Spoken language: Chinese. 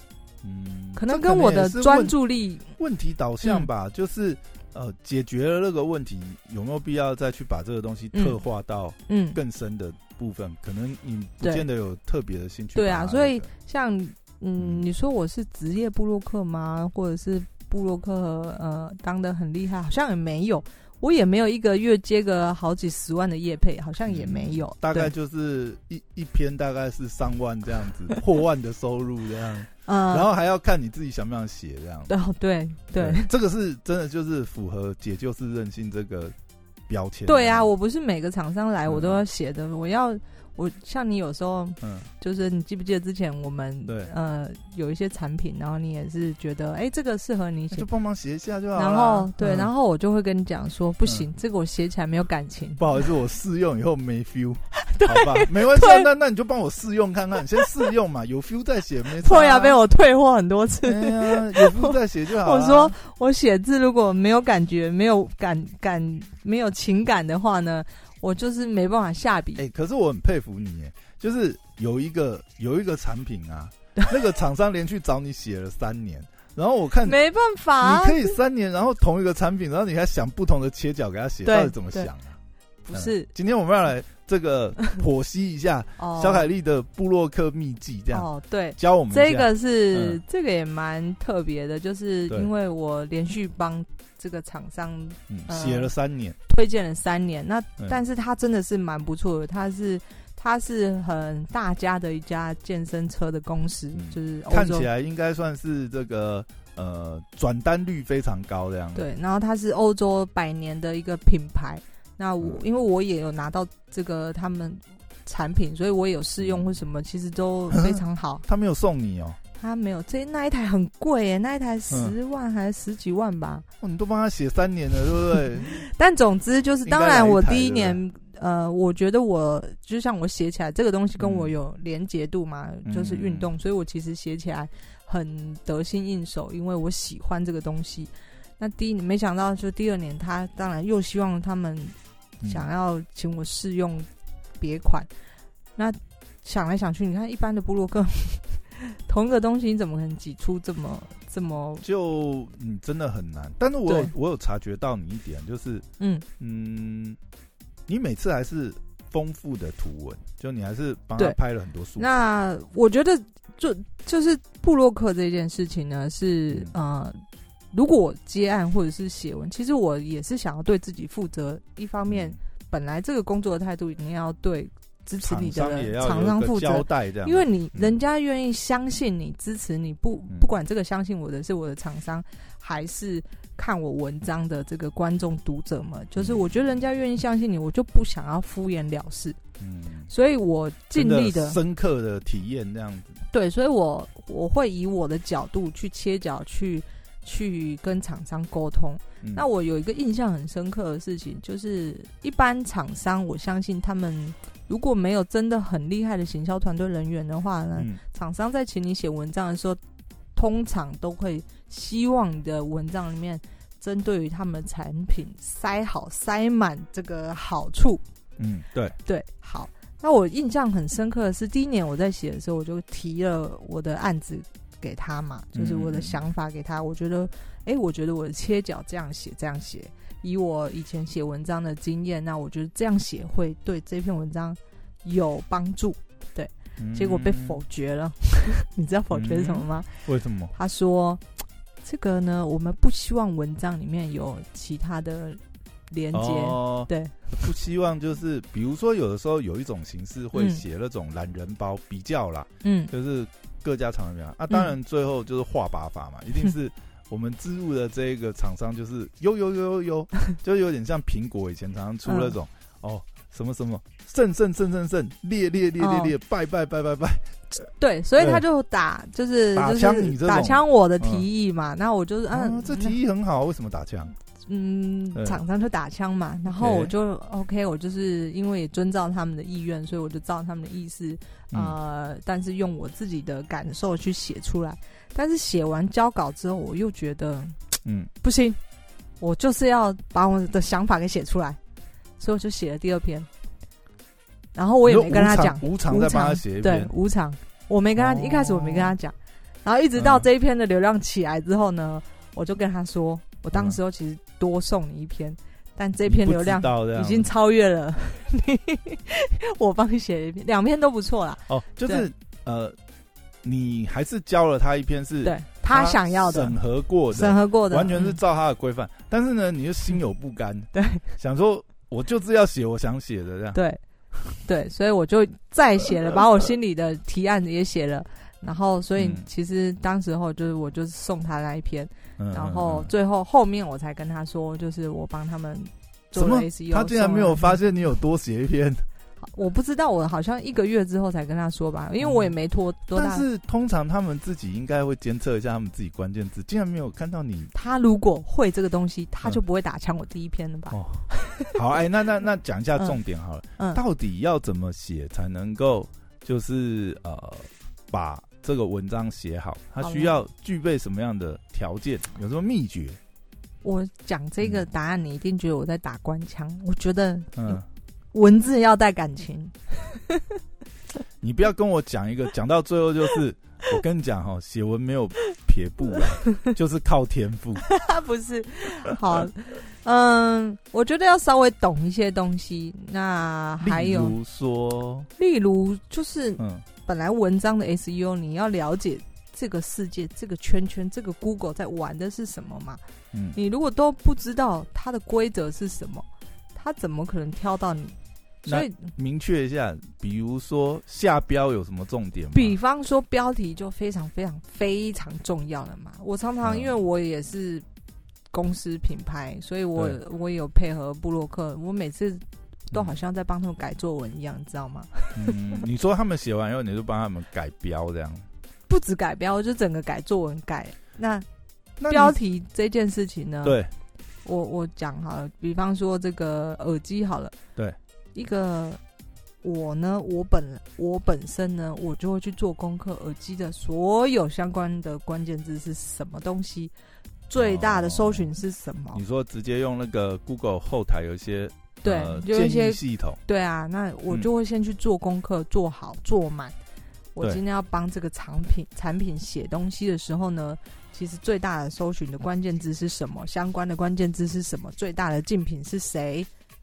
嗯，可能这跟我也的是问专注嗯力问题导向吧，就是呃，解决了那个问题，有没有必要再去把这个东西特化到嗯更深的部分？可能你不对见得有特别的兴趣把它对那啊，个。所以像嗯，嗯你说我是职业布洛克吗？或者是布洛克呃当的很厉害，好像也没有。我也没有一个月接个好几十万的业配，好像也没有。嗯大概对就是一一篇大概是上万这样子， 破万的收入这样，呃，然后还要看你自己想不想写这样。哦，对对，这个是真的就是符合解救式任性这个标签。对啊，我不是每个厂商来嗯我都要写的，我要我像你有时候嗯，就是你记不记得之前我们对呃有一些产品，然后你也是觉得哎、这个适合你那写就，帮忙写一下就好了。然后对，嗯然后我就会跟你讲说不行，这个我写起来没有感情，不好意思，我试用以后没 feel，好吧，没关系啊，对那那你就帮我试用看看，你先试用嘛，有 feel 再写没差、会啊，被我退货很多次哎。呀，有 feel 再写就好、啊 我说，我写字如果没有感觉、没有感感、没有情感的话呢，我就是没办法下笔。哎、可是我很佩服你，哎，就是有一个有一个产品啊， 那个厂商连续找你写了三年，然后我看你没办法、啊，可以三年，然后同一个产品，然后你还想不同的切角给他写，对到底怎么想啊？不是、今天我们要来这 个剖析一下哦。小凯丽的布洛克秘籍，这样、哦，对，教我们一下这个是、嗯这个也蛮特别的，就是对因为我连续帮这个厂商嗯呃写、了三年，推荐了三年，那、嗯但是他真的是蛮不错的，他是。他是很大家的一家健身车的公司，嗯就是欧看洲起来应该算是这个呃转单率非常高这样。对，然后它是欧洲百年的一个品牌。那我、嗯因为我也有拿到这个他们产品，所以我也有试嗯用或什么，其实都非常好。他没有送你哦、它没有这那一台很贵耶，那一嗯台十万还是十几万吧。哦你都帮他写三年了，对不对？ 但总之就是，应该当然我来一台第一对不对年。呃，我觉得我就像我写起来这个东西跟嗯我有连结度嘛，就是运动，所以我其实写起来很得心应手，因为我喜欢这个东西。那第一，没想到就第二年，他当然又希望他们嗯想啊要请我试用别款，那想来想去，你看一般的部落格， 同一个东西你怎么可能挤出这么这么就嗯，真的很难。但是我有对我有察觉到你一点，就是嗯嗯，你每次还是丰富的图文，就你还是帮他对拍了很多素材。那我觉得就就是布洛克这件事情呢，是、嗯呃，如果我接案或者是写文，其实我也是想要对自己负责。一方嗯面，本来这个工作的态度一定要对支持厂你商的也人要厂有商一个负交责。代这样，因为你嗯人家愿意相信你、支持你，不嗯不管这个相信我的是我的厂商，还是看我文章的这个观众读者们，就是嗯我觉得人家愿意相信你，我就不想要敷衍了事，嗯，所以我尽真力的深刻的体验这样子。对，所以我我会以我的角度去切角去去跟厂商沟通。嗯那我有一个印象很深刻的事情，就是一般厂商，我相信他们如果没有真的很厉害的行销团队人员的话呢，嗯厂、商在请你写文章的时候，通常都会希望你的文章里面针对于他们的产品塞好塞满这个好处。嗯，对，对，好。那我印象很深刻的是，第一年我在写的时候，我就提了我的案子给他嘛，就是我的想法给他。我觉得，哎、我觉得我的切角这样写，这样写，以我以前写文章的经验，那我觉得这样写会对这篇文章有帮助。嗯结果被否。决了， 你知道否决是什么吗？为什么？他说：“这个呢，我们不希望文章里面有其他的连接。哦，对，不希望就是，比如说有的时候有一种形式会嗯写那种懒人包比较啦，嗯，就是各家厂商比较啊，当然最后就是画靶法嘛，一定 是我们植入的这个厂商就是呦呦呦呦 呦，就有点像苹果以前常常出那种、嗯哦什么什么胜胜胜胜胜烈烈烈哦烈烈拜拜拜拜拜，对，所以对他就打，就是打就枪你是这打种枪我的提议嘛，那我就是啊嗯，这提议很好，为什么打枪？嗯对，厂商就打枪嘛，然后我就 OK，我就是因为也遵照他们的意愿，所以我就照他们的意思，嗯呃，但是用我自己的感受去写出来。但是写完交稿之后，我又觉得嗯，不行，我就是要把我的想法给写出来，所以我就写了第二篇，然后我也你说没跟他无偿讲。无无偿偿再帮他写一对篇，无偿，我没跟他、哦嗯一开始我没跟他讲，然后一直到这一篇的流量起来之后呢，我就跟他说，我嗯当时候其实多送你一篇，但这篇流量已已经超越了你， 我帮你写了一篇，两篇都不错啦。哦，就是呃，你还是教了他一篇是对，他想要的审核过审的，核过的，完全是嗯照他的规范。但是呢，你就心有不甘，对想说我就是要写我想写的这样。 对对，所以我就再写了，把我心里的提案也写了。然后，所以嗯其实当时候就是我就是送他那一篇，嗯然后嗯嗯最后后面我才跟他说，就是我帮他们做什了么 SEO，他竟然送没了有发现你有多写一篇，我不知道，我好像一个月之后才跟他说吧，因为我也没拖多嗯但大。是通常他们自己应该会监测一下他们自己关键字，竟然没有看到你。他如果会这个东西，他就不会打枪我第一篇了吧？嗯哦，好，哎，那那那讲一下嗯重点好了，嗯到底要怎么写才能够就是呃把这个文章写好？它好需要具备什么样的条件？有什么秘诀？我讲这个答案，你一定觉得我在打官腔。我觉得嗯，文字要带感情，你不要跟我讲一个， 讲到最后就是我跟你讲哈，写文没有撇步 啊，就是靠天赋。他不是好。嗯，我觉得要稍微懂一些东西。那还例有，如说，例如就是嗯本来文章的 SEO，你要了解这个世界、这个圈圈、这个 Google 在玩的是什么嘛？嗯，你如果都不知道它的规则是什么，它怎么可能挑到你？那所以，明确一下，比如说下标有什么重点吗？比方说标题就非常非常非常重要了嘛。我常常嗯因为我也是公司品牌，所以我对我也有配合布洛克，我每次都好像在帮他们改作文一样，你知道吗？嗯，你说他们写完以后，你就帮他们改标这样。不止改标，就整个改作文改。那那你标题这件事情呢？对，我我讲好了，比方说这个耳机好了，对，一个我呢，我本我本身呢，我就会去做功课，耳机的所有相关的关键字是什么东西，最大的搜寻是什么，你说直接用那个 Google 后台有一些对，呃、就有建一些议嗯系统，对啊，那我就会先去做功课，做好做满。我对今天要帮这个产品产品写东西的时候呢，其实最大的搜寻的关键字是什么，相关的关键字是什么，最大的竞品是谁，